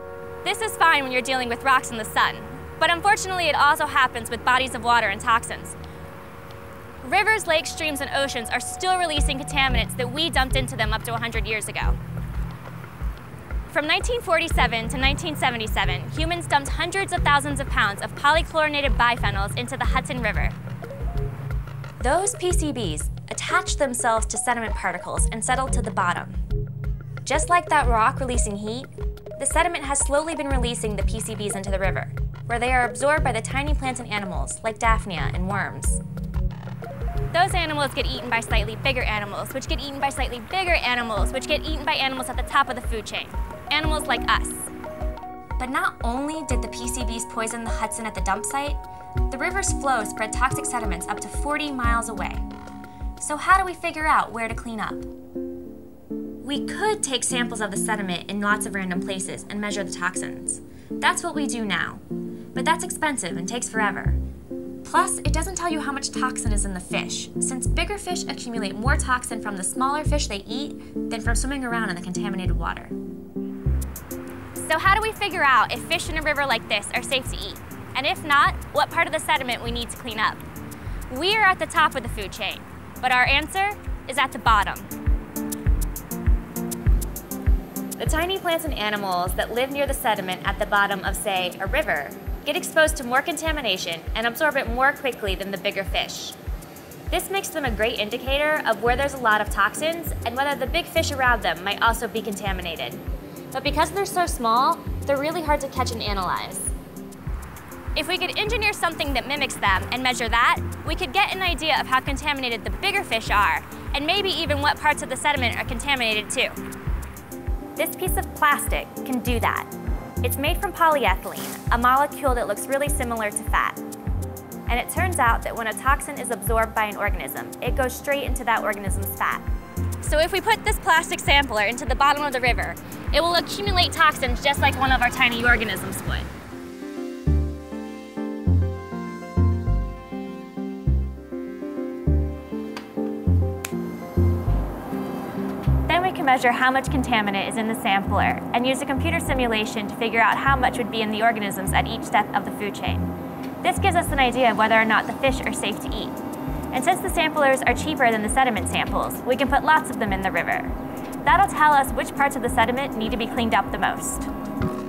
This is fine when you're dealing with rocks in the sun, but unfortunately it also happens with bodies of water and toxins. Rivers, lakes, streams, and oceans are still releasing contaminants that we dumped into them up to 100 years ago. From 1947 to 1977, humans dumped hundreds of thousands of pounds of polychlorinated biphenyls into the Hudson River. Those PCBs attached themselves to sediment particles and settled to the bottom. Just like that rock releasing heat, the sediment has slowly been releasing the PCBs into the river, where they are absorbed by the tiny plants and animals like Daphnia and worms. Those animals get eaten by slightly bigger animals, which get eaten by slightly bigger animals, which get eaten by animals at the top of the food chain, animals like us. But not only did the PCBs poison the Hudson at the dump site, the river's flow spread toxic sediments up to 40 miles away. So how do we figure out where to clean up? We could take samples of the sediment in lots of random places and measure the toxins. That's what we do now. But that's expensive and takes forever. Plus, it doesn't tell you how much toxin is in the fish, since bigger fish accumulate more toxin from the smaller fish they eat than from swimming around in the contaminated water. So how do we figure out if fish in a river like this are safe to eat? And if not, what part of the sediment we need to clean up? We are at the top of the food chain, but our answer is at the bottom. The tiny plants and animals that live near the sediment at the bottom of, say, a river, get exposed to more contamination and absorb it more quickly than the bigger fish. This makes them a great indicator of where there's a lot of toxins and whether the big fish around them might also be contaminated. But because they're so small, they're really hard to catch and analyze. If we could engineer something that mimics them and measure that, we could get an idea of how contaminated the bigger fish are, and maybe even what parts of the sediment are contaminated too. This piece of plastic can do that. It's made from polyethylene, a molecule that looks really similar to fat. And it turns out that when a toxin is absorbed by an organism, it goes straight into that organism's fat. So if we put this plastic sampler into the bottom of the river, it will accumulate toxins just like one of our tiny organisms would. Measure how much contaminant is in the sampler and use a computer simulation to figure out how much would be in the organisms at each step of the food chain. This gives us an idea of whether or not the fish are safe to eat. And since the samplers are cheaper than the sediment samples, we can put lots of them in the river. That'll tell us which parts of the sediment need to be cleaned up the most.